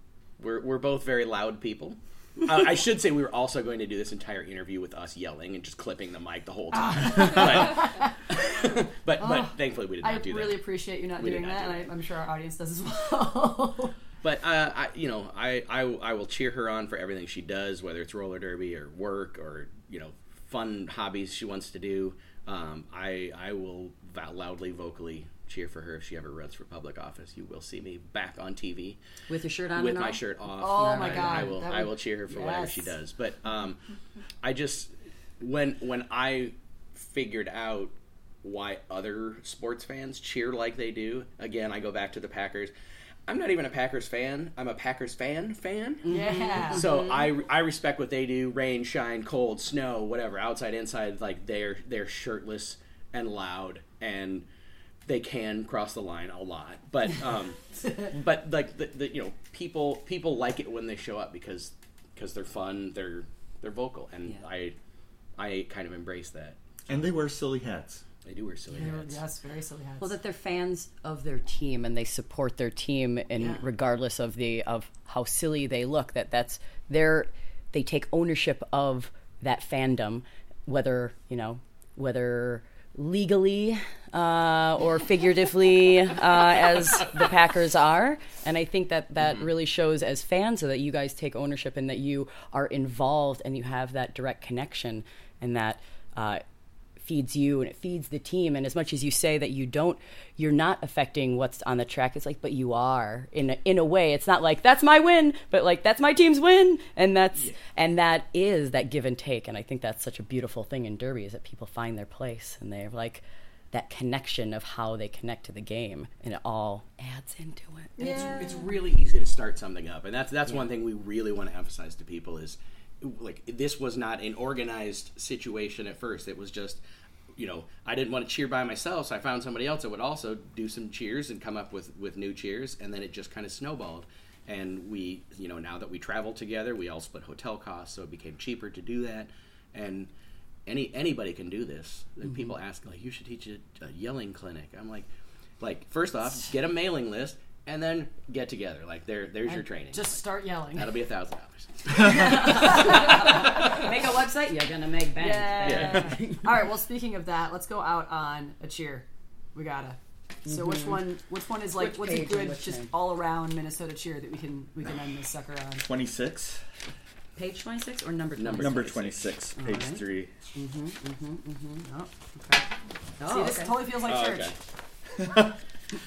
we're we're both very loud people. I, I should say we were also going to do this entire interview with us yelling and just clipping the mic the whole time. but, but but thankfully we did not I do really that. appreciate you not We did doing not that, do and. I, I'm sure our audience does as well. But uh, I, you know, I, I I will cheer her on for everything she does, whether it's roller derby or work or you know fun hobbies she wants to do. Um, I I will loudly, vocally cheer for her if she ever runs for public office. You will see me back on TV With your shirt on with my all? shirt off. Oh, my I- God, I will that I will cheer her for whatever she does. But um, I just when when I figured out why other sports fans cheer like they do. Again, I go back to the Packers. I'm not even a Packers fan. I'm a Packers fan fan. yeah. So I, I respect what they do. Rain, shine, cold, snow, whatever, outside, inside. Like they're they're shirtless and loud, and they can cross the line a lot, but um, but like the, the you know people people like it when they show up because because they're fun, they're they're vocal, and Yeah. I I kind of embrace that. And they wear silly hats. They do wear silly hats. Yes, very silly hats. Well, that they're fans of their team and they support their team, and regardless of the of how silly they look, that that's their they take ownership of that fandom, whether you know whether legally uh, or figuratively, uh, as the Packers are. And I think that that really shows as fans, so that you guys take ownership and that you are involved and you have that direct connection, and that. Uh, feeds you and it feeds the team. And as much as you say that you don't you're not affecting what's on the track. It's like but you are in a, in a way. It's not like that's my win but like that's my team's win. And that's and that is that give and take. And i think that's such a beautiful thing in derby is that people find their place and they're like that connection of how they connect to the game. And it all adds into it. It's, it's really easy to start something up, and that's that's one thing we really want to emphasize to people is like this was not an organized situation at first. It was just you know I didn't want to cheer by myself, so I found somebody else that would also do some cheers and come up with with new cheers, and then it just kind of snowballed. And we, you know, now that we travel together, we all split hotel costs, so it became cheaper to do that. And any anybody can do this. And mm-hmm. people ask like, you should teach a, a yelling clinic. I'm like, like first off, get a mailing list and then get together. Like there, there's your training. Just start yelling. That'll be a thousand dollars. make a website you're gonna make bank Yeah. All right. Well, speaking of that, let's go out on a cheer. We gotta. So which mm-hmm. one? Which one is like? Which what's a good, just name? all around Minnesota cheer that we can we can end this sucker on? 26. page 26 or number 26? Number Number 26. 26, page 3. Mm-hmm. mm-hmm, mm-hmm. Oh, oh, See, this okay. totally feels like Oh, church. okay.